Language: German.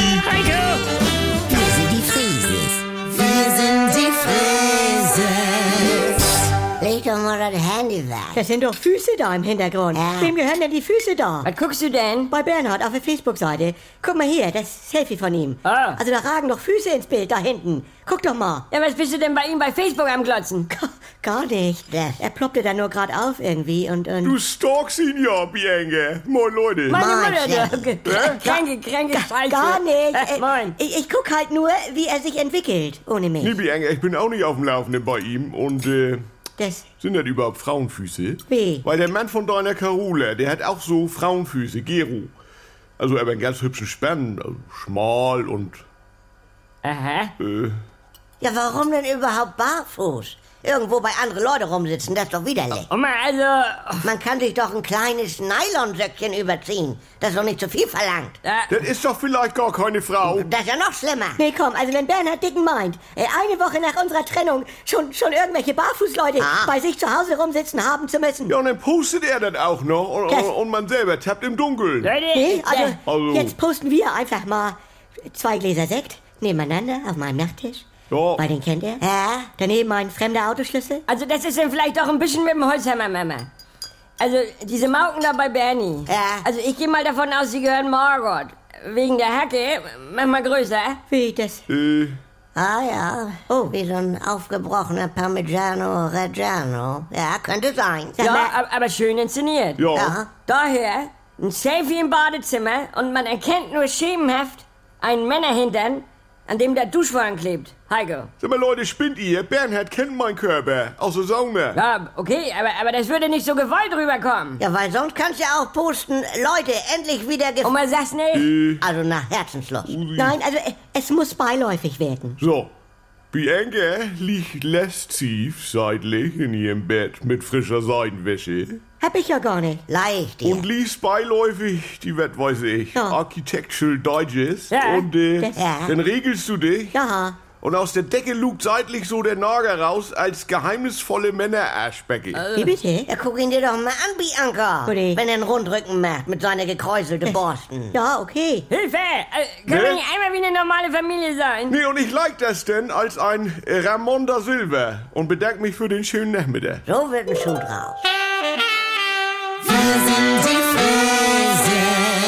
Das sind doch Füße da im Hintergrund. Ja. Wem gehören denn die Füße da? Was guckst du denn? Bei Bernhard auf der Facebook-Seite. Guck mal hier, das Selfie von ihm. Ah. Also da ragen doch Füße ins Bild da hinten. Guck doch mal. Ja, was bist du denn bei ihm bei Facebook am Glotzen? Gar- Gar nicht. Er ploppte da nur gerade auf irgendwie und... und Du stalkst ihn ja, Bienge. Moin, Leute. Meine Mann, Mutter, du. Schlenk. Kränke, kränke Scheiße. gar nicht. Äh, Äh, moin. Ich, ich guck halt nur, wie er sich entwickelt. Ohne Nee, Hm. mich. Bienge, ich bin auch nicht auf dem Laufenden bei ihm. Und, äh, Das... sind das überhaupt Frauenfüße? Wie? Weil der Mann von deiner Carola, der hat auch so Frauenfüße, Gero. Also, aber einen ganz hübschen Spann. Also, schmal und, Aha. äh, Ja, warum denn überhaupt barfuß? Irgendwo bei anderen Leute rumsitzen, das ist doch widerlich. Oma, also, Man kann sich doch ein kleines Nylonsäckchen überziehen. Das ist doch nicht zu viel verlangt. äh, das ist doch vielleicht gar keine Frau. Das ist ja noch schlimmer. Nee, komm, also wenn Bernhard Dicken meint, äh, eine Woche nach unserer Trennung schon, schon irgendwelche Barfußleute Ah. bei sich zu Hause rumsitzen haben zu müssen. Ja, und dann postet er das auch noch. Und, Das- und, und man selber tappt im Dunkeln. Leute, Nee, ich, also, äh, Also- jetzt posten wir einfach mal zwei Gläser Sekt nebeneinander auf meinem Nachttisch. Ja. Weil den kennt er. Ja? Daneben ein fremder Autoschlüssel. also das ist dann vielleicht auch ein bisschen mit dem Holzhammer, Mama. Also, diese Mauken da bei Bernie. Ja. Also, ich gehe mal davon aus, sie gehören Margot. Wegen der Hacke, mach mal größer. Wie das? Äh, Ah ja. Oh, wie so ein aufgebrochener Parmigiano Reggiano. Ja, könnte sein. Ja, mal- ab- aber schön inszeniert. ja. Ja. Daher ein Selfie im Badezimmer und man erkennt nur schemenhaft einen Männerhintern, an dem der Duschvorhang klebt. Heiko. Sag mal, Leute, spinnt ihr? Bernhard kennt meinen Körper. Also, Aus der Sauna. Ja, okay, aber, aber das würde nicht so gewollt rüberkommen. Ja, weil sonst kannst du ja auch posten, Leute, endlich wieder gef... Oma sag's nicht. Äh, Also nach Herzenslust. Um- Nein, also äh, es muss beiläufig werden. So. Bianca liegt lastiv seitlich in ihrem Bett mit frischer Seidenwäsche Hab ich ja gar nicht. Leicht und dir. liest beiläufig die, was weiß ich, Ja. Architectural Digest Ja. und äh, Das- Ja. dann regelst du dich Ja, und aus der Decke lugt seitlich so der Nager raus als geheimnisvolle Männeraschbecke. wie bitte? Ja, guck ihn dir doch mal an, Bianca. Gute. Wenn er einen Rundrücken macht mit seiner gekräuselten Borsten. Ja, okay. Hilfe! Äh, können wir Nee. nicht einmal wie eine normale Familie sein? Nee, und ich like das denn als ein Ramonda Silver und bedanke mich für den schönen Nachmittag. So wird ein Schuh draus.